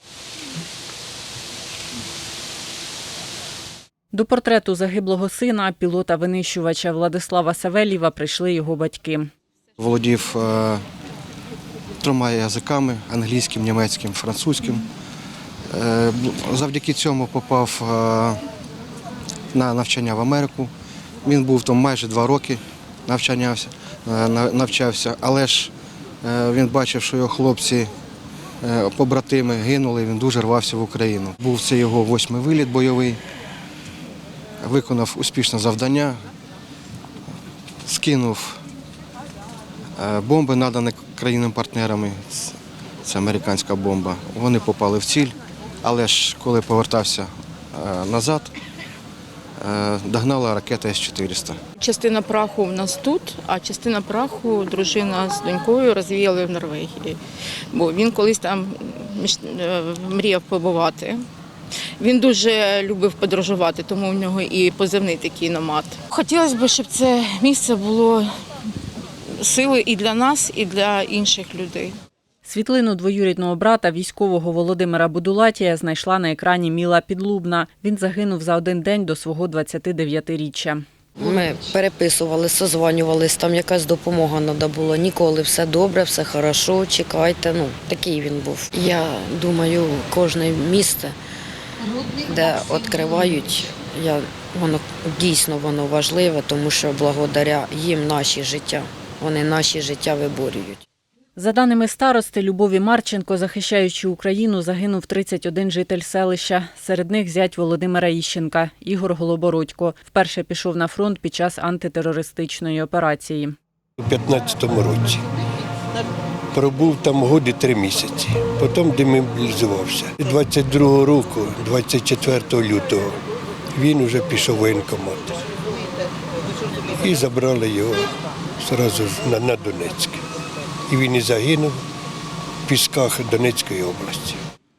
До портрету загиблого сина, пілота-винищувача Владислава Савельєва, прийшли його батьки. Володів е, трьома язиками англійським, німецьким, французьким. Е, завдяки цьому попав е, на навчання в Америку. Він був там майже два роки навчанявся, е, навчався, але ж він бачив, що його хлопці, побратими гинули, він дуже рвався в Україну. Був це його восьмий виліт бойовий, виконав успішне завдання, скинув Бомби надані країнам-партнерами. Це- Це американська бомба. Вони попали в ціль, але ж коли повертався е, назад, е, догнала ракета С-400. Частина праху в нас тут, а частина праху дружина з донькою розвіяли в Норвегії. Бо він колись там е, мріяв побувати. Він дуже любив подорожувати, тому в нього і позивний такий номад. Хотілося б, щоб це місце було сили і для нас, і для інших людей. Світлину двоюрідного брата військового Володимира Будулатія знайшла на екрані Міла Підлубна. Він загинув за один день до свого 29-річчя. Ми переписували, созванювались, там якась допомога треба була. Ніколи все добре, все хорошо, чекайте. Ну, такий він був. Я думаю, кожне місце, де відкривають, я, воно дійсно воно важливе, тому що благодаря їм наші життя. Вони наші життя виборюють. За даними старости Любові Марченко, захищаючи Україну, загинув 31 житель селища. Серед них зять Володимира Іщенка, Ігор Голобородько. Вперше пішов на фронт під час антитерористичної операції. у 15-му році. Пробув там годи три місяці. Потім демобілізувався. 22-го року, 24 лютого, він вже пішов в воєнкомат. І забрали його одразу на, на Донецьк. І він і загинув в пісках Донецької області.